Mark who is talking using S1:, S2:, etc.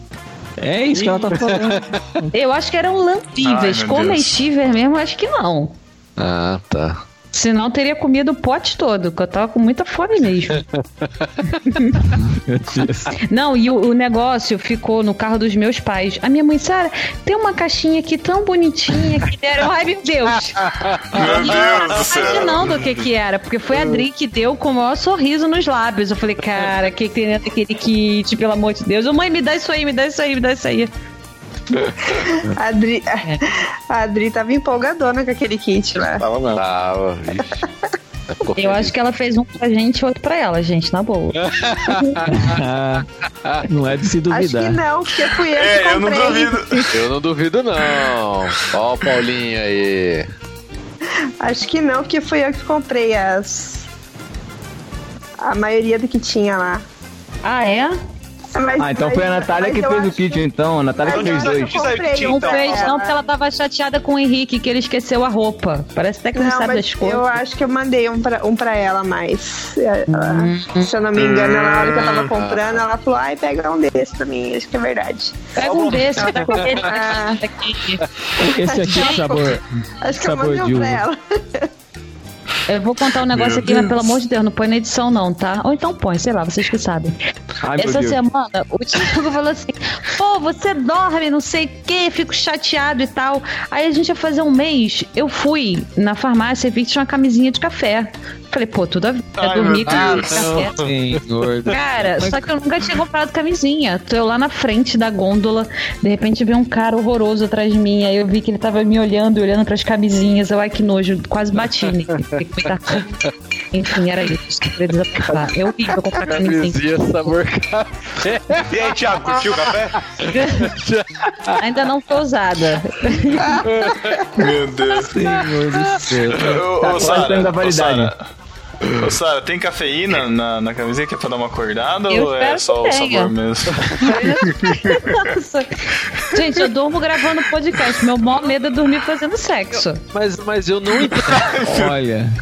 S1: É isso que ela tá falando.
S2: Eu acho que eram
S3: meu
S2: Comestíveis mesmo, acho que não.
S4: Ah, tá.
S2: Senão eu teria comido o pote todo, que eu tava com muita fome mesmo. Não, e o, o negócio ficou no carro dos meus pais. A minha mãe, Sara, tem uma caixinha aqui tão bonitinha que deram. Ai, meu Deus!
S3: Meu
S2: eu
S3: Deus do
S2: tava
S3: céu.
S2: imaginando o que que era, porque foi a Adri que deu com o maior sorriso nos lábios. Eu falei, cara, o que que tem dentro daquele kit, pelo amor de Deus? Ô, mãe, me dá isso aí, me dá isso aí, me dá isso aí.
S5: A Adri, a Adri tava empolgadona com aquele kit lá.
S6: Tava mesmo.
S4: Tava, vixe.
S2: Eu
S4: feliz.
S2: acho que ela fez um pra gente e outro pra ela, gente, na boa.
S1: Não é de se
S5: Acho que
S1: duvidar.
S5: não, porque fui eu que
S3: É, eu não
S5: comprei.
S3: duvido.
S4: Eu não duvido, não. Ó o Paulinho aí.
S5: Acho que não, porque fui eu que comprei as. A maioria do que tinha lá.
S2: Ah, é?
S5: Mas-
S7: Ah, então
S5: mas-
S7: foi a Natália que
S5: eu
S7: fez o kit, então. A Natália que fez
S5: eu
S7: dois.
S5: que eu
S2: Não fez, não,
S5: ela.
S2: porque ela tava chateada com o Henrique, que ele esqueceu a roupa. Parece até que não,
S5: Não,
S2: sabe das coisas.
S5: eu acho que eu mandei um pra, um pra ela, mas ela-
S2: Hum.
S5: se eu não me engano, ela, na hora que eu tava comprando, ela falou, ai, pega um desse pra mim, acho que é verdade.
S2: Pega um desse, tá com ele
S5: Ah,
S2: aqui.
S1: Esse aqui é sabor.
S5: acho que eu
S1: Sabor
S5: mandei
S1: de
S5: um pra ela.
S2: Eu vou contar um negócio
S3: Meu
S2: aqui, mas pelo amor de Deus, não põe na edição não, tá? Ou então põe, sei lá, vocês que sabem.
S7: Ai,
S2: Essa semana, o Thiago falou assim: pô, você dorme, não sei o quê, fico chateado e tal. Aí a gente ia fazer um mês, eu fui na farmácia e vi que tinha uma camisinha de café. Falei, pô, tudo a ver,
S3: Ai,
S2: dormir com café.
S4: Senhor.
S2: Cara, só que eu nunca tinha comprado camisinha. Tô eu lá na frente da gôndola, de repente veio um cara horroroso atrás de mim. Aí eu vi que ele tava me olhando e olhando pras camisinhas. Eu, ai que nojo, quase bati nele. Enfim, era isso que eu queria desabafar. É horrível comprar camisinha.
S4: Camisinha sabor café.
S6: E aí, Thiago, curtiu o café?
S2: Ainda não foi usada.
S3: Meu Deus.
S1: Senhor do céu.
S3: Ô,
S7: Tá
S3: ô,
S7: quase
S3: Sara,
S7: saindo da
S3: ô,
S7: validade.
S3: Sara. Ô, Sara, tem cafeína na, na camisinha que é pra dar uma acordada
S2: Eu
S3: ou é só o sabor mesmo?
S2: Nossa. Gente, eu durmo gravando podcast. Meu maior medo é dormir fazendo sexo.
S4: Mas, mas eu não entendi.
S1: Olha,